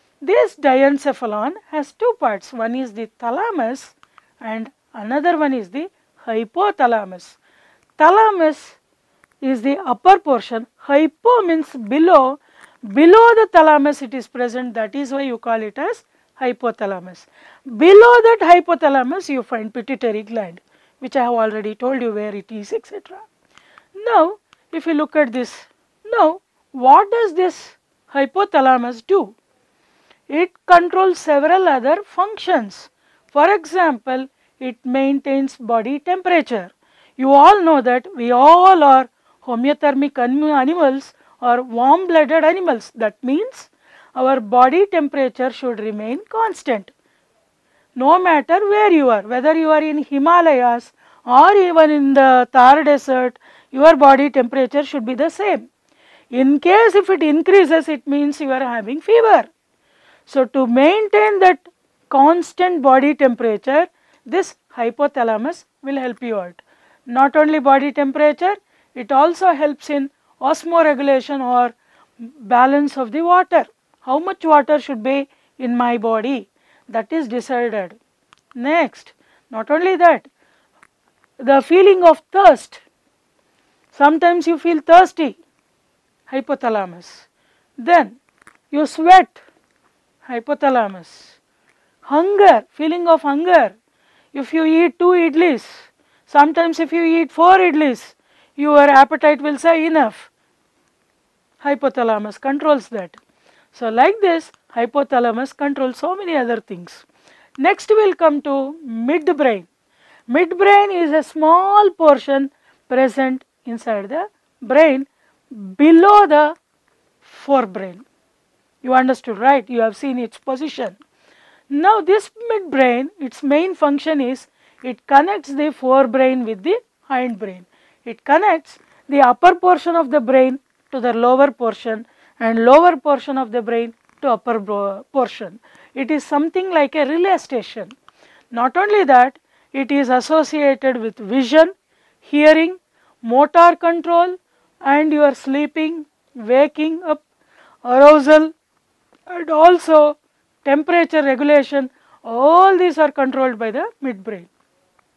This diencephalon has two parts. One is the thalamus and another one is the hypothalamus. Thalamus is the upper portion, hypo means below, below the thalamus it is present that is why you call it as hypothalamus. Below that hypothalamus you find pituitary gland which I have already told you where it is etc. Now if you look at this, now what does this hypothalamus do? It controls several other functions. For example, it maintains body temperature. You all know that we all are homeothermic animals or warm blooded animals. That means our body temperature should remain constant. No matter where you are, whether you are in Himalayas or even in the Thar desert, your body temperature should be the same. In case if it increases, it means you are having fever. So, to maintain that constant body temperature, this hypothalamus will help you out. Not only body temperature, it also helps in osmoregulation or balance of the water. How much water should be in my body that is decided. Next, not only that, the feeling of thirst. Sometimes you feel thirsty, hypothalamus. Then you sweat, hypothalamus. Hunger, feeling of hunger. If you eat two idlis, sometimes if you eat four idlis, your appetite will say enough. Hypothalamus controls that. So, like this, hypothalamus controls so many other things. Next, we will come to midbrain. Midbrain is a small portion present inside the brain below the forebrain. You understood, right? You have seen its position. Now, this midbrain, its main function is it connects the forebrain with the hindbrain. It connects the upper portion of the brain to the lower portion and lower portion of the brain to upper portion. It is something like a relay station. Not only that, it is associated with vision, hearing, motor control and your sleeping, waking up, arousal and also temperature regulation all these are controlled by the midbrain.